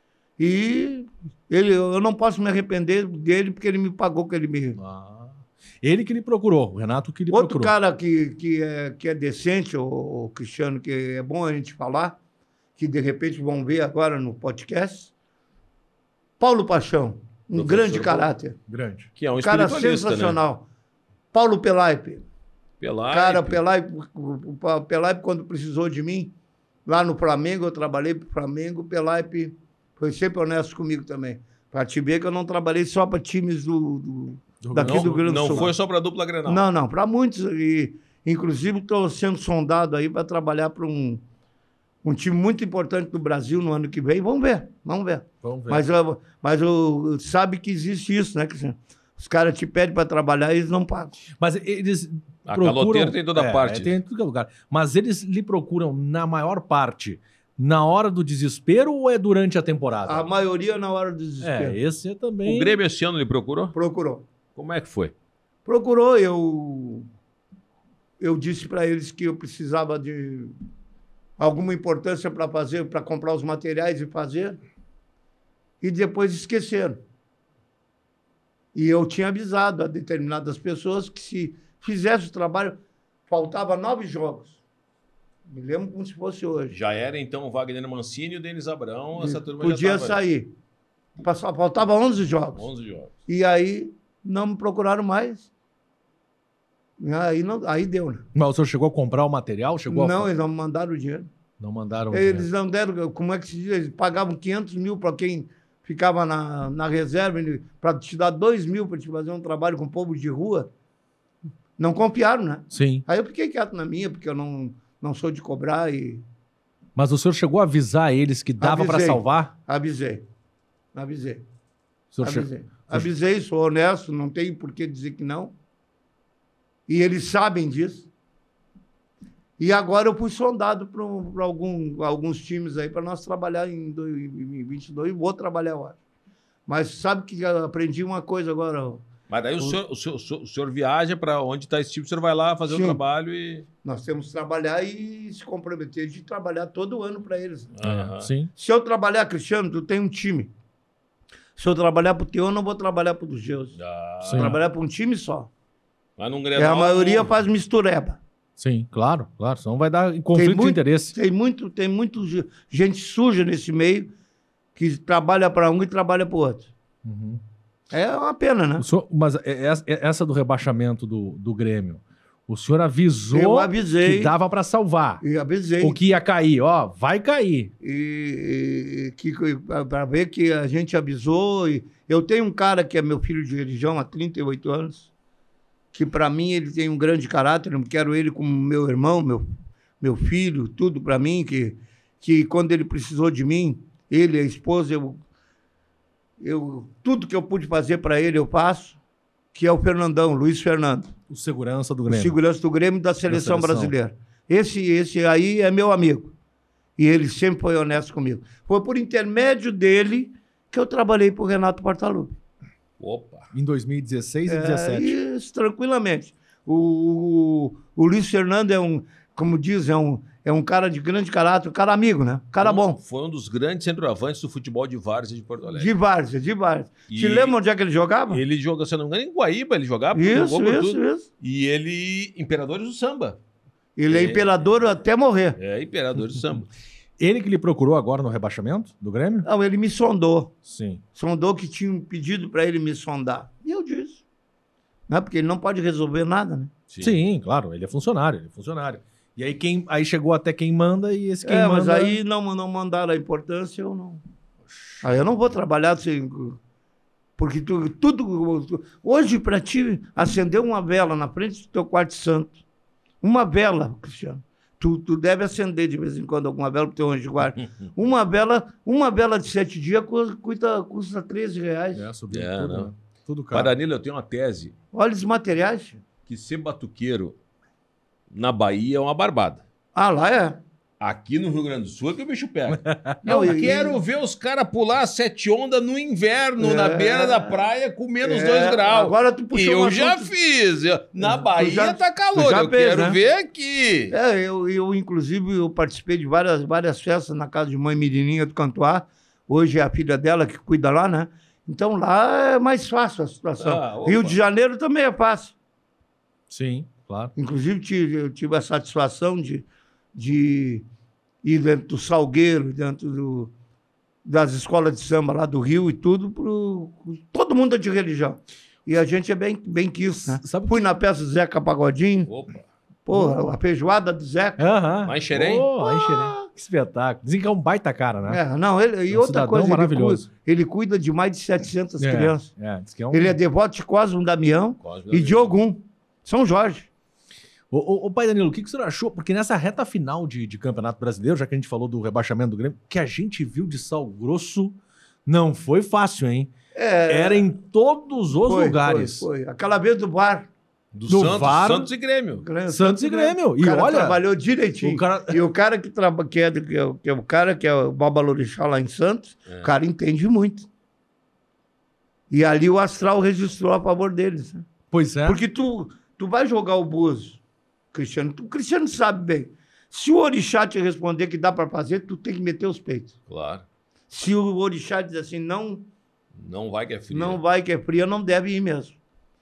e ele, eu não posso me arrepender dele porque ele me pagou o que ele me Ah. Ele que lhe procurou, o Renato que lhe Outro procurou. cara que, que, é, que é decente, o, Cristiano, que é bom a gente falar, que de repente vão ver agora no podcast, Paulo Paixão, um Professor grande Paulo. caráter, Grande. Que é um um cara espiritualista, né? sensacional. Paulo Pelaipe, Pelaipe. cara, Pelaipe, o- o- o Pelaipe quando precisou de mim, lá no Flamengo, eu trabalhei para o Flamengo, o Pelaipe foi sempre honesto comigo também. Para te ver que eu não trabalhei só para times do- do, Daqui não, do Rio Grande do não Sul. foi só pra dupla Grenal. Não, não, para muitos. E, inclusive, estou sendo sondado aí para trabalhar para um, um time muito importante do Brasil no ano que vem. Vamos ver, vamos ver. Vamos ver. Mas, eu- mas eu, sabe que existe isso, né? Cristiano? Os caras te pedem para trabalhar e eles não pagam. Mas eles A procuram... um- caloteira Ah, tem toda É, parte. Tem em todo lugar. Mas eles lhe procuram, na maior parte, na hora do desespero ou é durante a temporada? A maioria, na hora do Ah, desespero, É, esse é também. um- O Grêmio esse ano ele procurou? procurou. Como é que foi? Procurou, eu, eu disse para eles que eu precisava de alguma importância para fazer, para comprar os materiais e fazer, e depois esqueceram. E eu tinha avisado a determinadas pessoas que se fizesse o trabalho, faltava nove jogos. Me lembro como se fosse hoje. Já era então o Wagner Mancini e o Denis Abrão. Essa turma Podia já tava, sair. Passava, faltava 11 jogos. 11 jogos. E aí não me procuraram mais. Aí, não, aí deu, né? Mas o senhor chegou a comprar o material? Chegou a- Não, eles não mandaram o dinheiro. Não mandaram. Eles não deram, como é que se diz? Eles pagavam 500 mil para quem ficava na, na reserva, para te dar 2 mil para te fazer um trabalho com povo de rua. Não confiaram, né? Sim. Aí eu fiquei quieto na minha, porque eu não, não sou de cobrar e Mas o senhor chegou a avisar eles que dava pra Avisei. salvar? avisei. Avisei. O senhor chegou- Avisei. Avisei, sou honesto, não tenho por que dizer que não. E eles sabem disso. E agora eu fui sondado para algum, alguns times aí para nós trabalhar em 2022. Vou trabalhar, eu acho. Mas sabe que eu aprendi uma coisa agora. ó. Mas daí o, O- senhor, o, senhor, o senhor- o senhor viaja pra onde tá esse time, o senhor vai lá fazer o Sim. trabalho e. Nós temos que trabalhar e se comprometer de trabalhar todo ano para eles. Aham. É, Sim. Se eu trabalhar, Cristiano, tu tem um time. Se eu trabalhar para o teu, eu não vou trabalhar para os teus. Ah, Se eu trabalhar para um time só. Mas num É, Grenal. a maioria não- faz mistureba. Sim, claro, claro. Senão vai dar conflito de muito- interesse. Tem muito, tem muito ge- gente suja nesse meio que trabalha para um e trabalha para o outro. Uhum. É uma pena, né? O senhor- mas é- é- é essa do rebaixamento do, do Grêmio, o senhor avisou Eu avisei. que dava pra salvar. E avisei. O que ia cair, ó, vai cair. E, e- que, para ver que a gente avisou. E eu tenho um cara que é meu filho de religião há 38 anos, que para mim ele tem um grande caráter. Eu quero ele como meu irmão, meu, meu filho, tudo para mim. Que, que quando ele precisou de mim, ele, a esposa, eu, eu tudo que eu pude fazer para ele eu faço. Que é o Fernandão, Luiz Fernando, O segurança do o Grêmio. segurança do Grêmio e da seleção, seleção. brasileira. Esse, esse aí é meu amigo. E ele sempre foi honesto comigo. Foi por intermédio dele que eu trabalhei para o Renato Portaluppi. Opa. Em 2016 e É, 2017. isso, tranquilamente. O, o, o Luiz Fernando é um, como diz, é um, é um cara de grande caráter, um cara amigo, né? Um cara Um- bom. Foi um dos grandes centroavantes do futebol de Várzea de Porto Alegre. De várzea, de várzea. E- Te lembra onde é que ele jogava? Ele joga, se eu não me engano, em Guaíba ele jogava. porque Isso, jogou por isso, tudo. isso. E ele, Imperadores do Samba. Ele é É. imperador até morrer. É, Imperadores do Samba. Ele que lhe procurou agora no rebaixamento do Grêmio? Não, ele me sondou. Sim. sondou que tinha um pedido para ele me sondar. E eu disse. Né? Porque ele não pode resolver nada, né? Sim. claro, ele é funcionário, ele é funcionário. E aí quem aí chegou até quem manda e esse quem é, manda mas aí não, não mandaram a importância, eu não. Aí eu não vou trabalhar sem. Porque tu, tudo. tu- Hoje, para ti, acender uma vela na frente do teu quarto santo. Uma vela, Cristiano. Tu, tu deve acender de vez em quando alguma vela pro teu anjo de guarda. Uma vela, uma vela de sete dias cu- custa, custa 13 reais. é, subiu É, tudo, não. né? Tudo caro. Paranilo, eu tenho uma tese Olha os materiais. que ser batuqueiro na Bahia é uma barbada. Ah, lá é. Aqui no Rio Grande do Sul é que o bicho pega. Não, eu e- quero ver os caras pular sete ondas no inverno, na É. beira da praia, com menos É, dois graus. agora tu puxou um Eu assunto- já fiz. eu- na Tu Bahia já- tá calor. tu já eu fez, quero né? ver aqui. É, eu, eu, inclusive, eu participei de várias, várias festas na casa de mãe Mirininha do Cantuá. Hoje é a filha dela que cuida lá, né? Então lá é mais fácil a situação. Ah, opa. Rio de Janeiro também é fácil. Sim, claro. Inclusive, tive, eu tive a satisfação de, de ir dentro do Salgueiro, dentro do- das escolas de samba lá do Rio e tudo, pro, todo mundo é de religião. E a gente é bem, bem que isso, né? Sabe o Fui na peça do Zeca Pagodinho, Opa, porra, a feijoada do É, Zeca. Aham. Lá em Xerém? Pô, lá em Xerém. Que espetáculo. Dizem que é um baita cara, né? É, não, ele, É e um outra cidadão coisa, ele maravilhoso. cuida, ele cuida de mais de 700 É, crianças. É, diz que é um... Ele é devoto de Cosmo Damião Cosme e Damião. de Ogum, São Jorge. Ô, ô, ô, pai Danilo, o que, que o senhor achou? Porque nessa reta final de, de Campeonato Brasileiro, já que a gente falou do rebaixamento do Grêmio, que a gente viu de sal grosso não foi fácil, hein? É, Era em todos os foi, lugares. Foi, foi. Aquela vez do bar. Do, do Santos, VAR. Santos e Grêmio. Grêmio, Santos e Grêmio. E o cara olha, trabalhou direitinho. o cara- E o cara que, traba, que, é, do- que, é, o- que é o cara que é o Babalorixá lá em Santos, É. o cara entende muito. E ali o Astral registrou a favor deles. né? Pois é. Porque tu, tu vai jogar o Bozo, Cristiano. Tu, o Cristiano sabe bem. Se o Orixá te responder que dá pra fazer, tu tem que meter os peitos. Claro. Se o Orixá diz assim, não, Não vai que é frio. não vai que é fria, não deve ir mesmo.